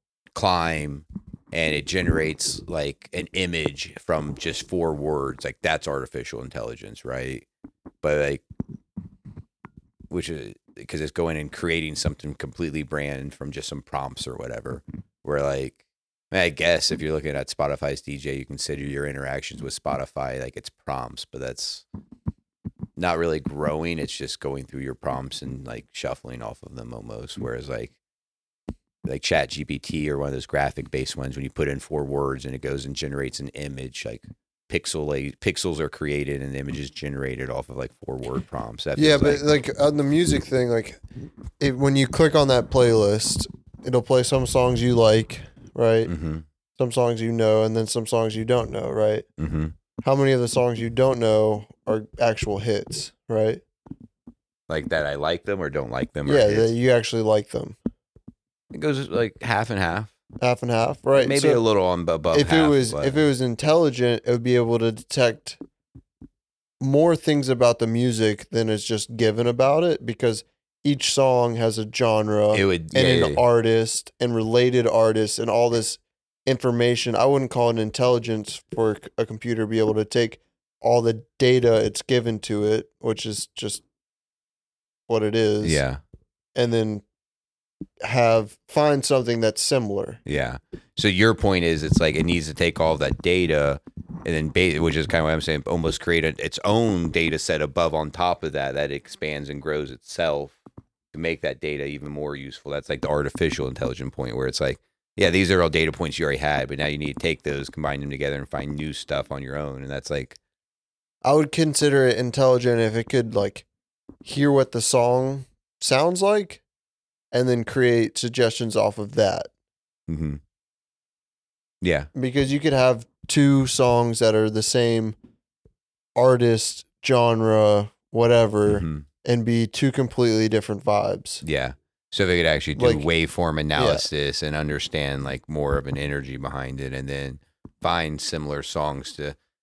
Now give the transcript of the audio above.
climb, and it generates like an image from just four words, like that's artificial intelligence, right? But like, which is because it's going and creating something completely brand from just some prompts or whatever. Mm-hmm. Where like I, mean, I guess if you're looking at Spotify's DJ, you consider your interactions with Spotify like it's prompts, but that's not really growing. It's just going through your prompts and like shuffling off of them almost. Mm-hmm. Whereas like like Chat GPT or one of those graphic based ones, when you put in four words and it goes and generates an image, like pixelate pixels are created and images generated off of like four word prompts. That Yeah, feels but like, on the music thing, like it, when you click on that playlist, it'll play some songs you like, right? Mhm, Some songs you know, and then some songs you don't know, right? mhm. How many of the songs you don't know are actual hits, right? like that I like them or don't like them. or yeah, it's- that you actually like them, it goes like half and half. half and half, right? Maybe So- a little on above. if half, it was but- if it was intelligent, it would be able to detect more things about the music than is just given about it because each song has a genre it would and yeah, yeah, an yeah. artist and related artists and all this information. I wouldn't call it intelligence for a computer to be able to take all the data it's given to it, which is just what it is. yeah, And then have find something that's similar. yeah. So your point is, it's like it needs to take all that data and then ba- which is kind of what I'm saying, almost create a, its own data set above on top of that that expands and grows itself to make that data even more useful. That's like the artificial intelligent point where it's like, yeah, these are all data points you already had, but now you need to take those, combine them together, and find new stuff on your own. And that's like, I would consider it intelligent if it could like hear what the song sounds like and then create suggestions off of that. mm-hmm. yeah, Because you could have two songs that are the same artist, genre, whatever, mhm, and be two completely different vibes. yeah. So they could actually do Like- waveform analysis and understand like more of an energy behind it, and then find similar songs to.